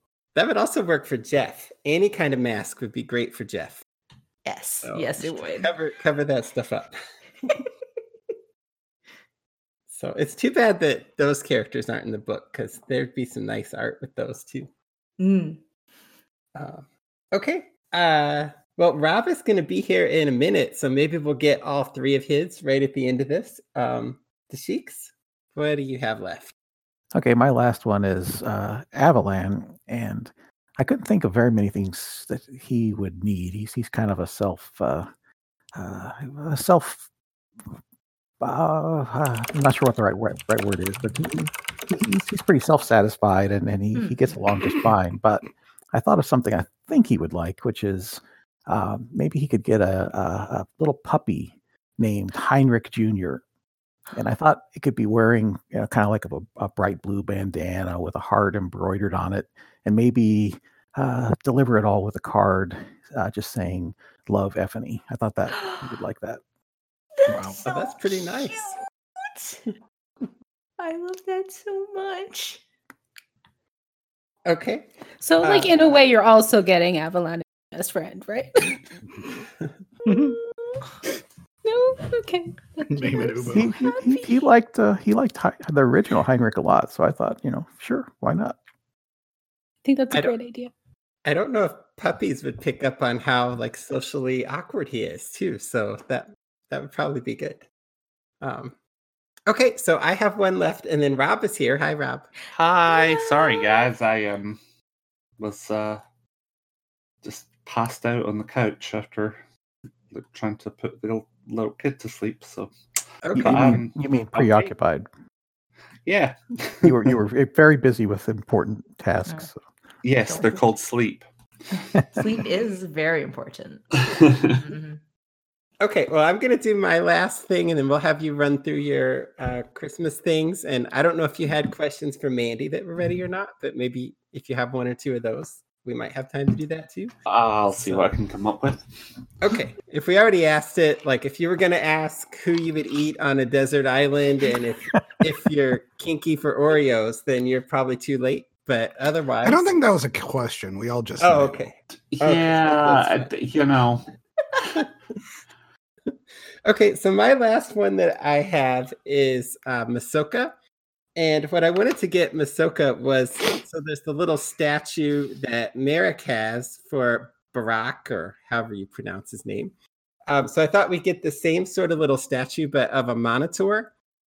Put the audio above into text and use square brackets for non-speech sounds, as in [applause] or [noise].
That would also work for Jeff. Any kind of mask would be great for Jeff. yes, So yes, it would. Cover cover that stuff up. [laughs] so it's too bad that those characters aren't in the book because there'd be some nice art with those too. Mm. Um, okay. Uh, well, Rob is going to be here in a minute, so maybe we'll get all three of his right at the end of this. Um, the Sheiks, what do you have left? Okay, my last one is uh, Avalan, and I couldn't think of very many things that he would need. He's he's kind of a self, uh, uh, a self. Uh, I'm not sure what the right word, right word is, but he, he, he's, he's pretty self-satisfied, and, and he, he gets along just fine. But I thought of something I think he would like, which is uh, maybe he could get a, a, a little puppy named Heinrich Jr and I thought it could be wearing, you know, kind of like a, a bright blue bandana with a heart embroidered on it, and maybe uh, deliver it all with a card, uh, just saying "Love Effany." I thought that you would like that. [gasps] That's, Oh, that's pretty nice. [laughs] I love that so much. Okay. So, like Uh, in a way, you're also getting Avalon as best friend, right? [laughs] [laughs] no, okay. Name it Ubo. He he, he, he liked uh, he liked Hei- the original Heinrich a lot, so I thought, you know, sure, why not? I think that's a I great idea. I don't know if puppies would pick up on how like socially awkward he is too. So that that would probably be good. Um, okay, so I have one left, and then Rob is here. Hi, Rob. Hi, sorry guys. I um was uh just passed out on the couch after like, trying to put the little, little kid to sleep. So You, Okay. you mean, Um, you mean preoccupied? yeah, You were you were [laughs] very busy with important tasks. yes, they're called sleep. [laughs] Sleep is very important. [laughs] Mhm. Okay, well, I'm gonna do my last thing, and then we'll have you run through your uh, Christmas things. And I don't know if you had questions for Mandy that were ready or not, but maybe if you have one or two of those, we might have time to do that too. I'll see what I can come up with. Okay, if we already asked it, like if you were gonna ask who you would eat on a desert island, and if [laughs] if you're kinky for Oreos, then you're probably too late. But otherwise, I don't think that was a question. We all just. Oh, okay. Okay, Yeah, you know. [laughs] Okay, so my last one that I have is uh, Masoka. And what I wanted to get Masoka was so there's the little statue that Merrick has for Barack, or however you pronounce his name. Um, so I thought we'd get the same sort of little statue, but of a monitor,